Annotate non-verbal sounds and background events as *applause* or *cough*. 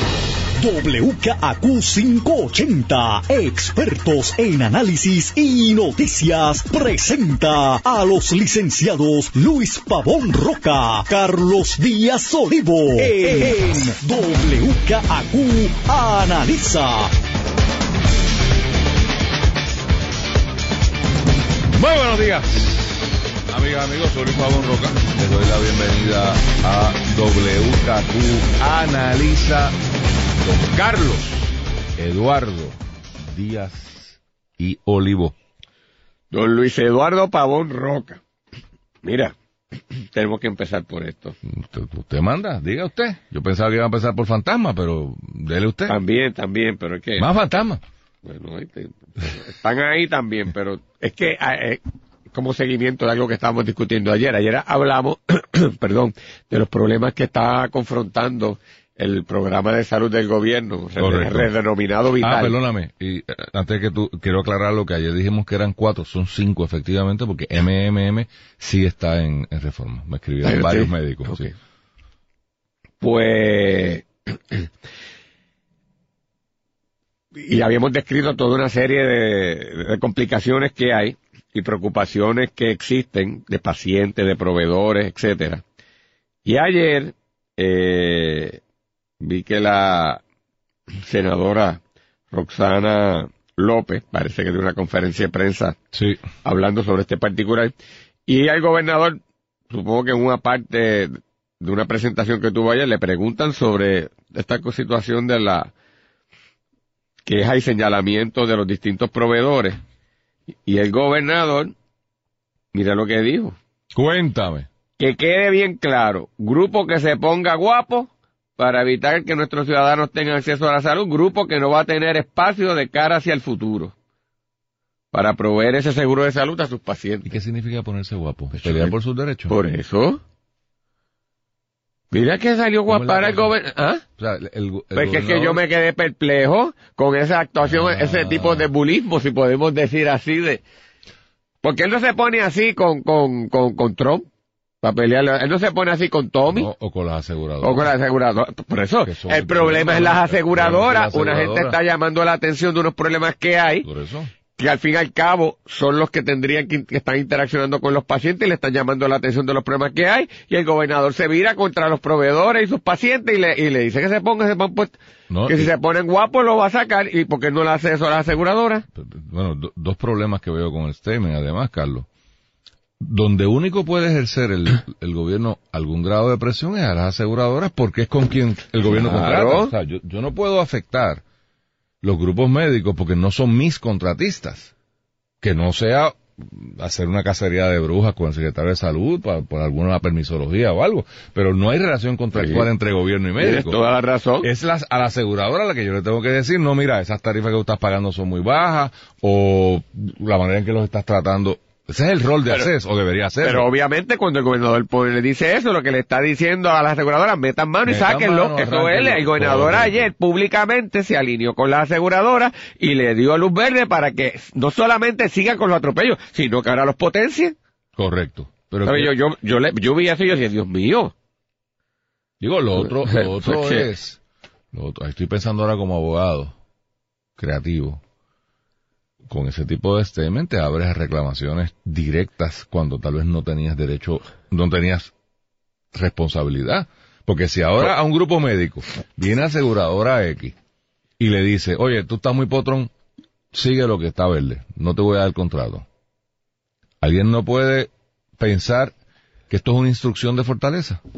WKAQ 580, expertos en análisis y noticias, presenta a los licenciados Luis Pavón Roca, Carlos Díaz Olivo, en WKAQ Analiza. Muy buenos días, amigas, amigos, soy Luis Pavón Roca. Les doy la bienvenida a WKQ Analiza con Carlos, Eduardo, Díaz y Olivo. Don Luis Eduardo Pavón Roca. Mira, tenemos que empezar por esto. Usted, usted manda, diga usted. Yo pensaba que iba a empezar por fantasma, pero dele usted. También, también, pero es que... Más fantasma. Bueno, este, están ahí también, pero es que eh, como seguimiento de algo que estábamos discutiendo ayer. Ayer hablamos, *clears throat* perdón, de los problemas que está confrontando el programa de salud del gobierno, Correcto. redenominado Vital. Ah, perdóname. Y eh, antes que tú, quiero aclarar lo que ayer dijimos que eran cuatro, son cinco efectivamente, porque MMM sí está en, en reforma. Me escribieron Ah, varios médicos. Sí. Pues, y habíamos descrito toda una serie de, de complicaciones que hay y preocupaciones que existen de pacientes, de proveedores, etcétera. Y ayer eh, vi que la senadora Roxana López, parece que dio una conferencia de prensa Sí. hablando sobre este particular. Y al gobernador, supongo que en una parte de una presentación que tuvo ayer, le preguntan sobre esta situación de la queja y señalamiento de los distintos proveedores. Y el gobernador, mira lo que dijo. Cuéntame. Que quede bien claro, grupo que se ponga guapo para evitar que nuestros ciudadanos tengan acceso a la salud, grupo que no va a tener espacio de cara hacia el futuro para proveer ese seguro de salud a sus ¿Y pacientes. qué significa ponerse guapo? ¿Pelear por sus derechos? Por eso. Mira que salió ¿Cómo es la guapara el gobernador. ¿Ah? O sea, el, el Pues que es que yo me quedé perplejo con esa actuación, Ah. ese tipo de bulismo, si podemos decir así, de... Porque él no se pone así con, con, con, con Trump, para pelear. Él no se pone así con Tommy. No, o con las aseguradoras. O con la aseguradora. Por eso, el problema es las aseguradoras. las Una gente aseguradoras. está llamando la atención de unos problemas que hay, Por eso. Que al fin y al cabo son los que tendrían que, que están interaccionando con los pacientes y le están llamando la atención de los problemas que hay. Y el gobernador se vira contra los proveedores y sus pacientes y le, y le dice que se ponga, se ponga pues, No, que y- si se ponen guapos lo va a sacar. ¿Y por qué no le hace eso a las aseguradoras? Bueno, do- dos problemas que veo con el statement, además, Carlos. Donde único puede ejercer el, *clears throat* el gobierno algún grado de presión es a las aseguradoras porque es con quien el gobierno Claro. contrata. O sea, yo, yo no puedo afectar los grupos médicos porque no son mis contratistas. Que no sea hacer una cacería de brujas con el secretario de salud por alguna permisología o algo. Pero no hay relación contractual Sí. entre gobierno y Tienes médico. toda la razón. Es las, a la aseguradora a la que yo le tengo que decir, no, mira, esas tarifas que tú estás pagando son muy bajas, o la manera en que los estás tratando. Ese es el rol de ACES, o debería ser. Pero obviamente cuando el gobernador le dice eso, lo que le está diciendo a las aseguradoras, metan mano y Metan sáquenlo. mano, eso es, el gobernador ayer públicamente se alineó con las aseguradoras y le dio luz verde para que no solamente sigan con los atropellos, sino que ahora los potencien. Correcto. Pero Yo, yo, yo, le- yo vi eso y yo decía, Dios mío. digo, lo otro, lo *laughs* otro es, lo otro- estoy pensando ahora como abogado, creativo. Con ese tipo de statement te abres reclamaciones directas cuando tal vez no tenías derecho, no tenías responsabilidad. Porque si ahora a un grupo médico viene aseguradora X y le dice, oye, tú estás muy potrón, sigue lo que está verde, no te voy a dar el contrato. Alguien no puede pensar que esto es una instrucción de fortaleza.